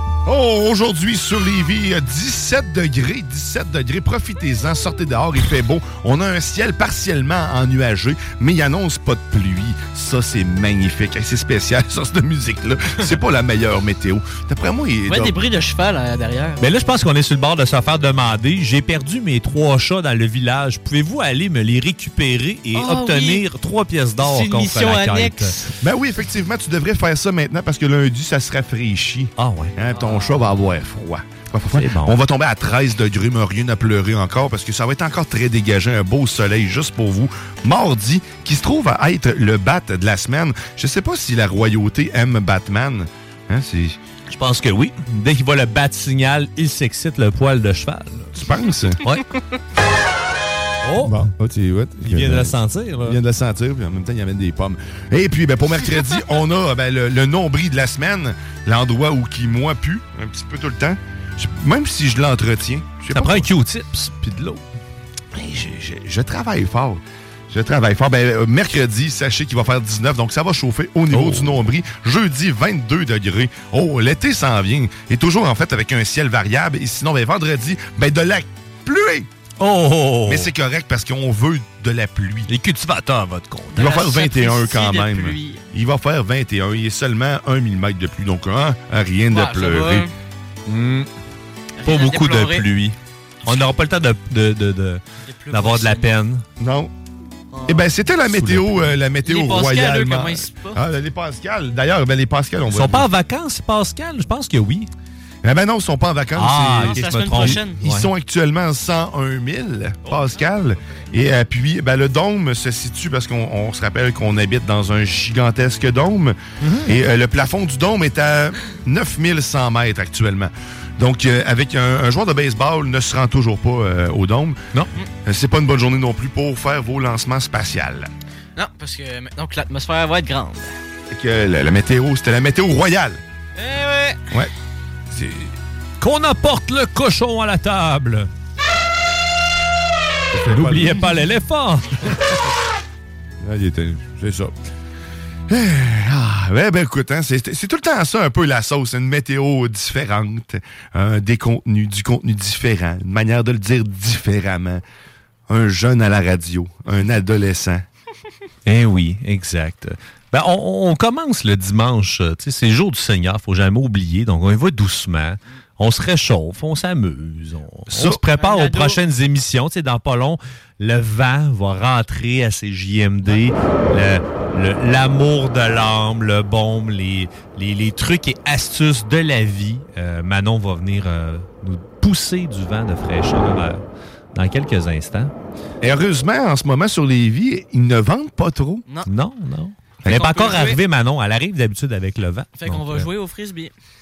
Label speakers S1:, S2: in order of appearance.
S1: Oh, aujourd'hui sur Lévis, il y a 17 degrés, 17 degrés. Profitez-en, sortez dehors, il fait beau. On a un ciel partiellement ennuagé, mais il annonce pas de pluie. Ça, c'est magnifique. Hey, C'est spécial, ça, cette musique-là. C'est pas la meilleure météo. D'après moi, il
S2: Ouais,
S1: doit-
S2: des bruits de cheval euh, derrière.
S3: Mais là, je pense qu'on est sur le bord de se faire demander. J'ai perdu mes trois chats dans le village. Pouvez-vous aller me les récupérer et
S1: Ah,
S3: obtenir trois pièces d'or
S1: C'est une
S3: contre
S1: mission
S3: la quête?
S1: annexe. Ben oui, effectivement, tu devrais faire ça maintenant parce que lundi, ça se rafraîchit.
S3: Ah ouais.
S1: Hein, ton chat va avoir froid. Froid, froid, froid.
S3: C'est bon.
S1: On va tomber à 13 degrés, mais rien à pleurer encore parce que ça va être encore très dégagé, un beau soleil juste pour vous. Mardi, qui se trouve à être le bat de la semaine. Je sais pas si la royauté aime Batman. Hein, c'est...
S3: Je pense que oui. Dès qu'il voit le bat signal, il s'excite le poil de cheval.
S1: Tu penses?
S3: Oui. Oh!
S1: Bon, oh, tu vois,
S3: Il vient de le sentir, là.
S1: Il vient de le sentir, puis en même temps, il amène des pommes. Et puis, ben, pour mercredi, on a ben, le, le nombril de la semaine, l'endroit où qui, moi, pue, un petit peu tout le temps. Je- même si je l'entretiens. Ça prend
S3: un Q-tips, puis de l'eau.
S1: Ben, je, je travaille fort. Je travaille fort. Ben, euh, mercredi, sachez qu'il va faire 19, donc ça va chauffer au
S3: Oh.
S1: niveau du nombril. Jeudi, 22 degrés. Oh, l'été s'en vient. Et toujours, en fait, avec un ciel variable. Et sinon, ben, vendredi, ben, de la pluie.
S3: Oh!
S1: Mais c'est correct parce qu'on veut de la pluie.
S3: Les cultivateurs, votre compte.
S1: Il va
S3: La
S1: faire 21
S3: sapristi
S1: quand
S3: de
S1: même.
S3: pluie.
S1: Il va faire 21. Il est seulement 1 mm de pluie. Donc, hein, rien de
S3: Ouais, ça
S1: pleurer. Hmm.
S3: Pas
S1: Rien à
S3: beaucoup de
S1: déplorer.
S3: pluie. On n'aura pas le temps de- de- de- de- d'avoir de, la peine.
S1: Non. Eh bien, c'était la météo, euh, la météo
S3: Les Pascal,
S1: royale.
S3: eux, comment ils se portent?
S1: Ah, les Pascal. D'ailleurs, ben, les Pascal, on
S3: Ils
S1: va-
S3: sont pas en vacances, Pascal? Je pense que oui.
S1: Eh ben non, ils sont pas en vacances.
S3: Ah,
S1: c'est-
S3: ok, Non, c'est la je me semaine trompe. prochaine.
S1: Ils
S3: Ouais.
S1: sont actuellement 101 000, Pascal.
S3: Oh.
S1: Et euh, puis, ben, le dôme se situe, parce qu'on on se rappelle qu'on habite dans un gigantesque dôme.
S3: Mm-hmm.
S1: Et euh, le plafond du dôme est à 9100 mètres actuellement. Donc, euh, avec un, un joueur de baseball ne se rend toujours pas euh, au dôme. Euh,
S3: Non.
S1: C'est pas une bonne journée non plus pour faire vos lancements spatials.
S2: Non, parce que maintenant que l'atmosphère va être grande.
S1: Fait que euh, la, la météo, c'était la météo royale.
S2: Eh ouais.
S1: Ouais. C'est-
S3: Qu'on apporte le cochon à la table. N'oubliez pas l'éléphant.
S1: Ah, il était- C'est ça. Eh, Ah, ben, ben, écoute, hein, c'est c'est tout le temps ça un peu la sauce, une météo différente, hein, des contenus, du contenu différent, une manière de le dire différemment. Un jeune à la radio, un adolescent.
S3: Eh oui, exact. Ben, on, on commence le dimanche. euh, tu sais, C'est le jour du Seigneur, faut jamais oublier. Donc, on y va doucement. On se réchauffe, on s'amuse, on, on
S1: Ça-
S3: se prépare
S1: Un
S3: aux
S1: ado.
S3: prochaines émissions. Tu sais, dans pas long, le vent va rentrer à ses JMD. Le- le- L'amour de l'âme, le baume, les, les, les trucs et astuces de la vie. Euh, Manon va venir euh, nous pousser du vent de fraîcheur euh, dans quelques instants.
S1: Et heureusement, en ce moment, sur les vies, ils ne vendent pas trop.
S2: Non.
S3: Non, non.
S1: Fait
S3: Elle n'est
S1: qu'on
S3: pas
S1: peut
S3: encore
S1: jouer.
S3: arrivée, Manon. Elle arrive d'habitude avec le vent.
S2: Fait qu'on
S3: Donc,
S2: va
S3: euh,
S2: jouer au frisbee. Mhm.